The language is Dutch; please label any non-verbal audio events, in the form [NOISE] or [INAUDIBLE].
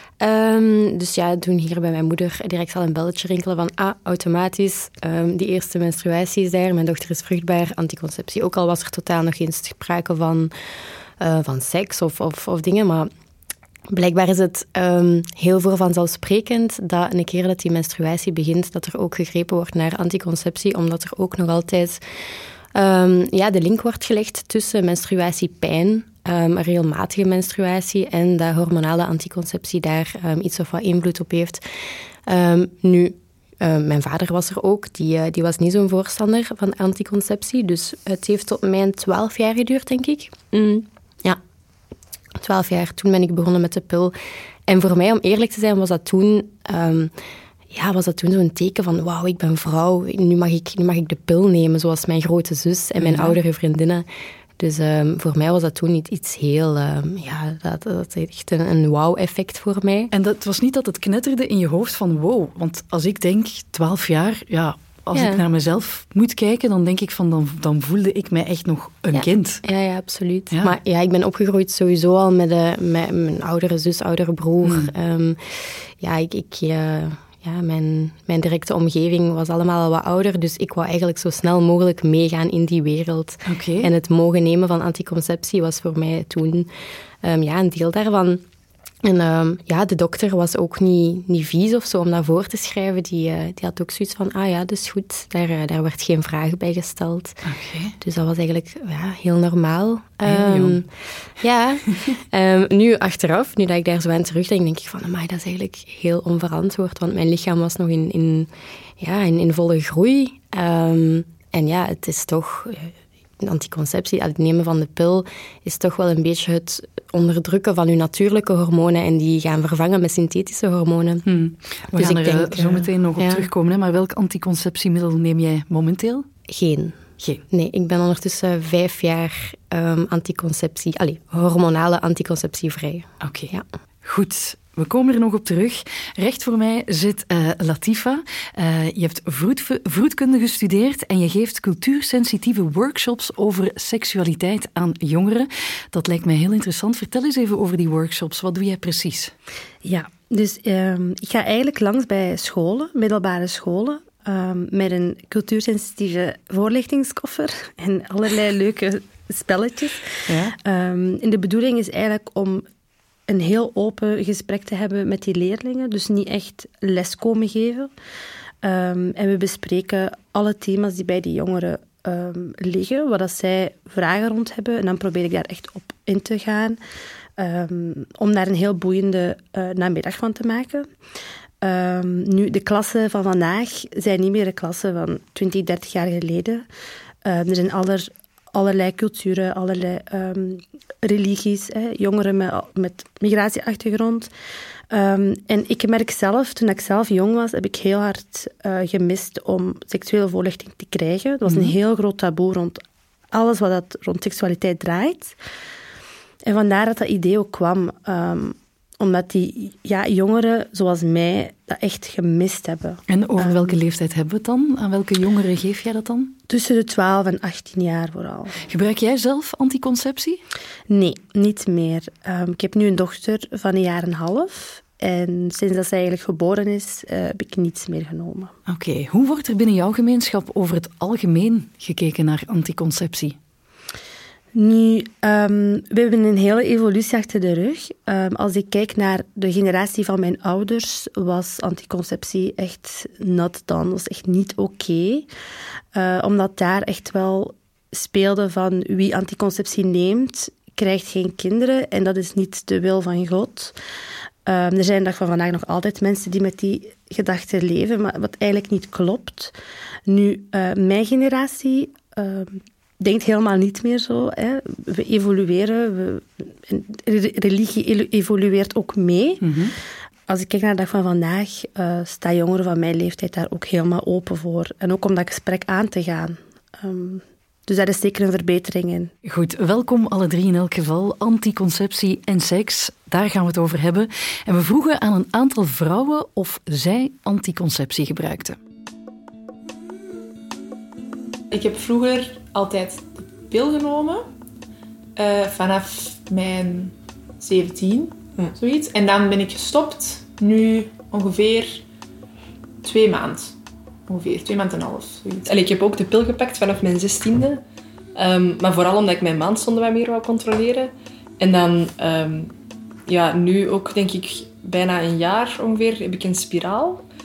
Um, dus ja, toen hier bij mijn moeder direct al een belletje rinkelen van ah, automatisch, um, die eerste menstruatie is daar, mijn dochter is vruchtbaar, anticonceptie. Ook al was er totaal nog geen sprake van uh, van seks of, of, of, dingen. Maar blijkbaar is het um, heel veel vanzelfsprekend dat een keer dat die menstruatie begint, dat er ook gegrepen wordt naar anticonceptie, omdat er ook nog altijd um, ja, de link wordt gelegd tussen menstruatiepijn, um, regelmatige menstruatie en dat hormonale anticonceptie daar iets of wat invloed op heeft. nu, mijn vader was er ook, die, uh, die was niet zo'n voorstander van anticonceptie. Dus het heeft tot mijn twaalf jaar geduurd, denk ik. Mm. Twaalf jaar. Toen ben ik begonnen met de pil. En voor mij, om eerlijk te zijn, was dat toen... Um, ja, was dat toen zo'n teken van wauw, ik ben vrouw, nu mag ik, nu mag ik de pil nemen, zoals mijn grote zus en mijn ja. oudere vriendinnen. Dus um, voor mij was dat toen niet iets heel... Um, ja, dat, dat echt een, een wauw-effect voor mij. En dat was niet dat het knetterde in je hoofd van wow. Want als ik denk, twaalf jaar, ja, als ja. ik naar mezelf moet kijken, dan denk ik van, dan, dan voelde ik mij echt nog een ja. kind. Ja, ja absoluut. Ja. Maar ja, ik ben opgegroeid sowieso al met, de, met mijn oudere zus, oudere broer. Hmm. Um, ja, ik... ik uh, ja, mijn, mijn directe omgeving was allemaal al wat ouder, dus ik wou eigenlijk zo snel mogelijk meegaan in die wereld. Okay. En het mogen nemen van anticonceptie was voor mij toen um, ja, een deel daarvan. En um, ja, de dokter was ook niet, niet vies of zo om dat voor te schrijven. Die, uh, die had ook zoiets van, ah ja, dat is goed. Daar, uh, daar werd geen vraag bij gesteld. Okay. Dus dat was eigenlijk ja, heel normaal. Heel um, ja, um, [LAUGHS] nu achteraf, nu dat ik daar zo aan terugdenk, denk ik van, amai, dat is eigenlijk heel onverantwoord. Want mijn lichaam was nog in, in, ja, in, in volle groei. en ja, het is toch anticonceptie, het nemen van de pil, is toch wel een beetje het onderdrukken van uw natuurlijke hormonen en die gaan vervangen met synthetische hormonen. Hmm. We dus gaan er denk, zo meteen nog op ja. terugkomen, hè? maar welk anticonceptiemiddel neem jij momenteel? Geen. Geen? Nee, ik ben ondertussen vijf jaar um, anticonceptie, allee, hormonale anticonceptie vrij. Oké. Ja. Goed. We komen er nog op terug. Recht voor mij zit uh, Latifa. Uh, je hebt vroed, vroedkunde gestudeerd en je geeft cultuursensitieve workshops over seksualiteit aan jongeren. Dat lijkt mij heel interessant. Vertel eens even over die workshops. Wat doe jij precies? Ja, dus um, ik ga eigenlijk langs bij scholen, middelbare scholen, um, met een cultuursensitieve voorlichtingskoffer en allerlei leuke spelletjes. Ja. Um, en de bedoeling is eigenlijk om een heel open gesprek te hebben met die leerlingen. Dus niet echt les komen geven. Um, en we bespreken alle thema's die bij die jongeren um, liggen, waar dat zij vragen rond hebben. En dan probeer ik daar echt op in te gaan. Um, om daar een heel boeiende uh, namiddag van te maken. nu, de klassen van vandaag zijn niet meer de klassen van 20, 30 jaar geleden. er zijn aller, allerlei culturen, allerlei um, religies, hè, jongeren met, met migratieachtergrond. Um, en ik merk zelf, toen ik zelf jong was, heb ik heel hard uh, gemist om seksuele voorlichting te krijgen. Het was een mhm. heel groot taboe rond alles wat dat rond seksualiteit draait. En vandaar dat dat idee ook kwam. Um, omdat die ja, jongeren zoals mij dat echt gemist hebben. En over ehm, welke leeftijd hebben we het dan? Aan welke jongeren geef jij dat dan? Tussen de 12 en 18 jaar vooral. Gebruik jij zelf anticonceptie? Nee, niet meer. Um, ik heb nu een dochter van een jaar en een half. En sinds dat zij eigenlijk geboren is, uh, heb ik niets meer genomen. Oké, hoe wordt er binnen jouw gemeenschap over het algemeen gekeken naar anticonceptie? Nu, um, we hebben een hele evolutie achter de rug. Um, als ik kijk naar de generatie van mijn ouders, was anticonceptie echt not done. was echt niet oké. Uh, omdat daar echt wel speelde van wie anticonceptie neemt, krijgt geen kinderen. En dat is niet de wil van God. Um, er zijn dag van vandaag nog altijd mensen die met die gedachten leven, maar wat eigenlijk niet klopt. Nu, uh, mijn generatie denkt helemaal niet meer zo. Hè. We evolueren, we, religie evolueert ook mee. Mhm. Als ik kijk naar de dag van vandaag, uh, staan jongeren van mijn leeftijd daar ook helemaal open voor. En ook om dat gesprek aan te gaan. Um, dus daar is zeker een verbetering in. Goed, welkom alle drie in elk geval. Anticonceptie en seks, daar gaan we het over hebben. En we vroegen aan een aantal vrouwen of zij anticonceptie gebruikten. Ik heb vroeger altijd de pil genomen. Uh, vanaf mijn 17, hm. zoiets. En dan ben ik gestopt. Nu ongeveer twee maanden. Ongeveer, twee maanden en een half. Zoiets. En ik heb ook de pil gepakt vanaf mijn 16e. Um, maar vooral omdat ik mijn maandstonden wat meer wou controleren. En dan, um, ja, nu ook denk ik bijna een jaar ongeveer, heb ik een spiraal.